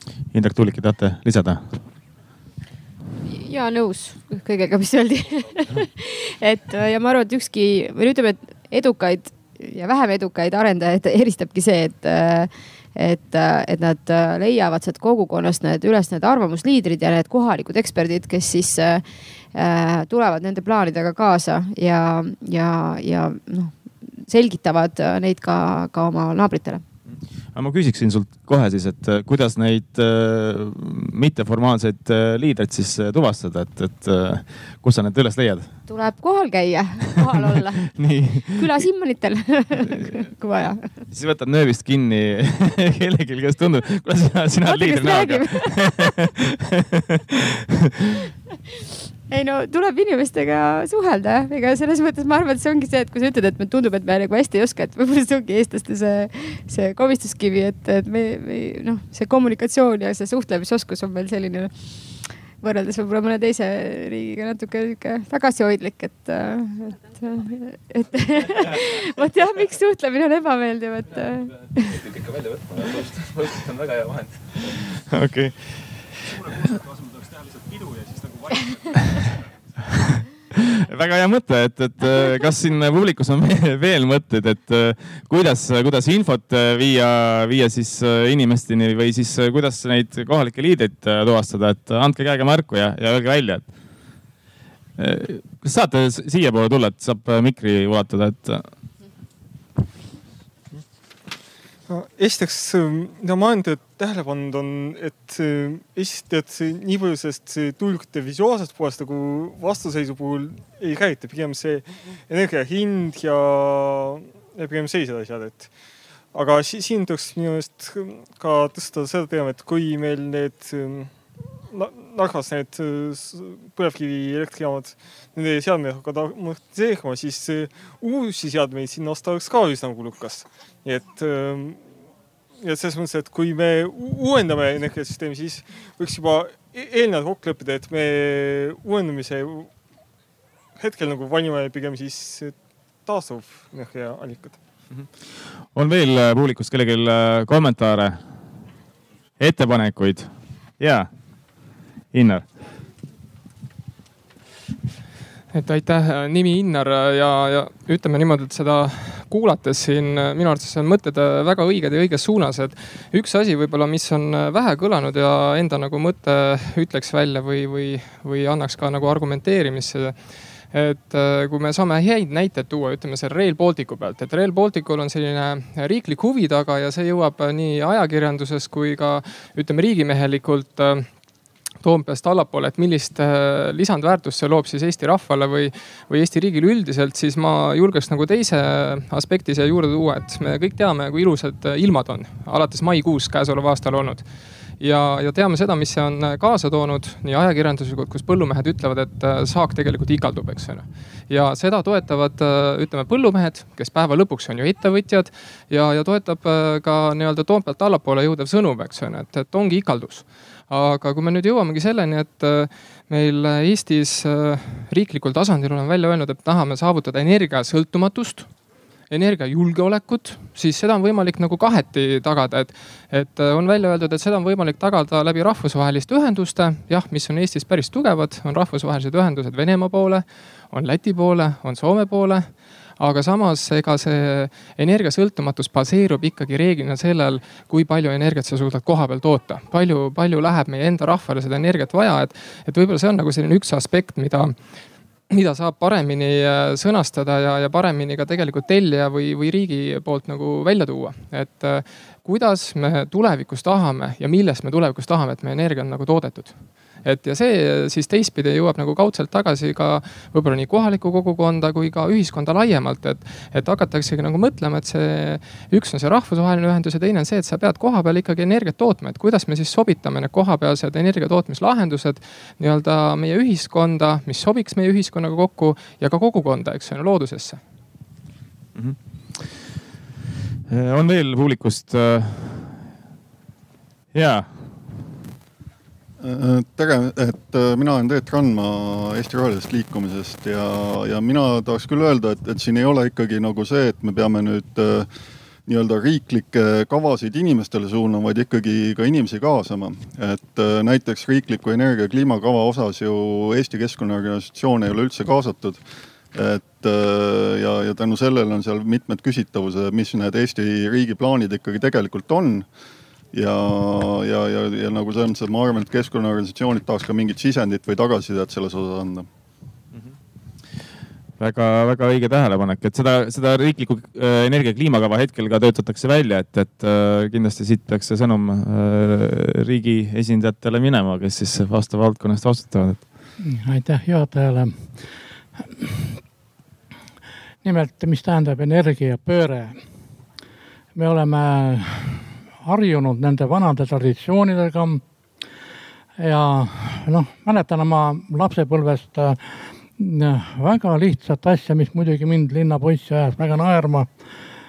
Indrek Tuulik, tahate lisada? ja nõus kõigega, mis öeldi et ja ma arvan, et ükski või ütleme, et edukaid ja vähem edukaid arendajaid eristabki see, et et, et nad leiavad sealt kogukonnast need üles need arvamusliidrid ja need kohalikud eksperdid, kes siis äh, tulevad nende plaanidega kaasa ja, ja, ja noh, selgitavad neid ka, ka oma naabritele aga ma küsiksin sult kohe siis, et äh, kuidas neid äh, mitteformaalseid äh, liidreid siis tuvastada, et, et kus sa need üles leiad? tuleb kohal käia, kohal olla külas Immanitel kui vaja. siis võtad nööbist kinni kellelgi, kes tundub, kuule sina, sina oled liider näoga ei no tuleb inimestega suhelda jah, ega selles mõttes ma arvan, et see ongi see, et kui sa ütled, et me tundub, et me nagu hästi ei oska, et võib-olla see ongi eestlaste see, see komistuskivi, et, et me, me noh, see kommunikatsioon ja see suhtlemisoskus on meil selline võrreldes võib-olla mõne teise riigiga natuke sihuke tagasihoidlik, et, et, et vot jah, miks suhtlemine on ebameeldiv, et. võib ikka välja võtma, post-it on väga hea vahend. okei. väga hea mõte, et, et äh, kas siin publikus on veel mõtteid, et äh, kuidas, kuidas infot äh, viia, viia siis inimesteni või siis kuidas neid kohalikke liideid tuvastada, et andke käega märku ja, ja öelge välja, et. kas saate siiapoole tulla, et saab mikri ulatada, et no esiteks, mida ma olen tähele pannud, on, et esiteks nii palju sellest tuulikute visuaalsest poolest nagu vastuseisu puhul ei räägita, pigem see energia hind ja, ja pigem sellised asjad, et aga si siin tuleks minu meelest ka tõsta seda teema, et kui meil need Narvas need põlevkivielektrijaamad, nende seadmed hakkavad amortiseerima, siis uusi seadmeid sinna osta oleks ka üsna kulukas et ähm, ja selles mõttes, et kui me uuendame energiasüsteemi, siis võiks juba e-, eelnevalt kokku leppida, et me uuendamise hetkel nagu valime pigem siis taastuvenergiaallikad. -hmm. on veel äh, publikust kellelgi äh, kommentaare, ettepanekuid? jaa, Innar et aitäh, nimi Innar ja, ja ütleme niimoodi, et seda kuulates siin minu arvates on mõtted väga õiged ja õiges suunas, et üks asi võib-olla, mis on vähe kõlanud ja enda nagu mõte ütleks välja või, või, või annaks ka nagu argumenteerimisse et kui me saame häid näiteid tuua, ütleme seal Rail Balticu pealt, et Rail Balticul on selline riiklik huvi taga ja see jõuab nii ajakirjanduses kui ka ütleme riigimehelikult Toompeast allapoole, et millist äh, lisandväärtust see loob siis Eesti rahvale või, või Eesti riigile üldiselt, siis ma julgeks nagu teise aspekti siia juurde tuua, et me kõik teame, kui ilusad ilmad on alates maikuus käesoleval aastal olnud ja, ja teame seda, mis see on kaasa toonud nii ajakirjanduslikult, kus põllumehed ütlevad, et äh, saak tegelikult ikaldub, eks ole. ja seda toetavad, äh, ütleme põllumehed, kes päeva lõpuks on ju ettevõtjad ja, ja toetab ka nii-öelda Toompealt allapoole jõudev sõnum, eks ole, et, et ongi ikaldus aga kui me nüüd jõuamegi selleni, et äh, meil Eestis äh, riiklikul tasandil oleme välja öelnud, et tahame saavutada energiasõltumatust energiajulgeolekut, siis seda on võimalik nagu kaheti tagada, et, et äh, on välja öeldud, et seda on võimalik tagada läbi rahvusvaheliste ühenduste, jah, mis on Eestis päris tugevad, on rahvusvahelised ühendused Venemaa poole, on Läti poole, on Soome poole aga samas ega see energiasõltumatus baseerub ikkagi reeglina sellel, kui palju energiat sa suudad kohapeal toota. palju, palju läheb meie enda rahvale seda energiat vaja, et, et võib-olla see on nagu selline üks aspekt, mida mida saab paremini äh, sõnastada ja, ja paremini ka tegelikult tellija või, või riigi poolt nagu välja tuua. et äh, kuidas me tulevikus tahame ja millest me tulevikus tahame, et meie energia on nagu toodetud et ja see siis teistpidi jõuab nagu kaudselt tagasi ka võib-olla nii kohalikku kogukonda kui ka ühiskonda laiemalt, et, et hakataksegi nagu mõtlema, et see üks on see rahvusvaheline ühendus ja teine on see, et sa pead kohapeal ikkagi energiat tootma, et kuidas me siis sobitame need kohapealsed energiatootmislahendused nii-öelda meie ühiskonda, mis sobiks meie ühiskonnaga kokku ja ka kogukonda, eks ju, loodusesse mm. -hmm on veel publikust? Äh, jaa tere, et äh, mina olen Teet Randma Eesti Rohelisest Liikumisest ja, ja mina tahaks küll öelda, et, et siin ei ole ikkagi nagu see, et me peame nüüd äh, nii-öelda riiklikke kavasid inimestele suunama, vaid ikkagi ka inimesi kaasama. et äh, näiteks riikliku energia kliimakava osas ju Eesti Keskkonnaorganisatsioon ei ole üldse kaasatud. et äh, ja, ja tänu sellele on seal mitmed küsitavused, mis need Eesti riigi plaanid ikkagi tegelikult on ja, ja, ja, ja nagu selles mõttes, et ma arvan, et keskkonnaorganisatsioonid tahaks ka mingit sisendit või tagasisidet selles osas anda väga-väga õige tähelepanek, et seda, seda riiklikku äh, energia kliimakava hetkel ka töötatakse välja, et, et äh, kindlasti siit peaks see sõnum äh, riigi esindajatele minema, kes siis vastava valdkonna eest vastutavad. aitäh juhatajale. nimelt, mis tähendab energiapööre? me oleme harjunud nende vanade traditsioonidega. ja noh, mäletan oma lapsepõlvest äh, väga lihtsat asja, mis muidugi mind linnapoissi ajas väga naerma.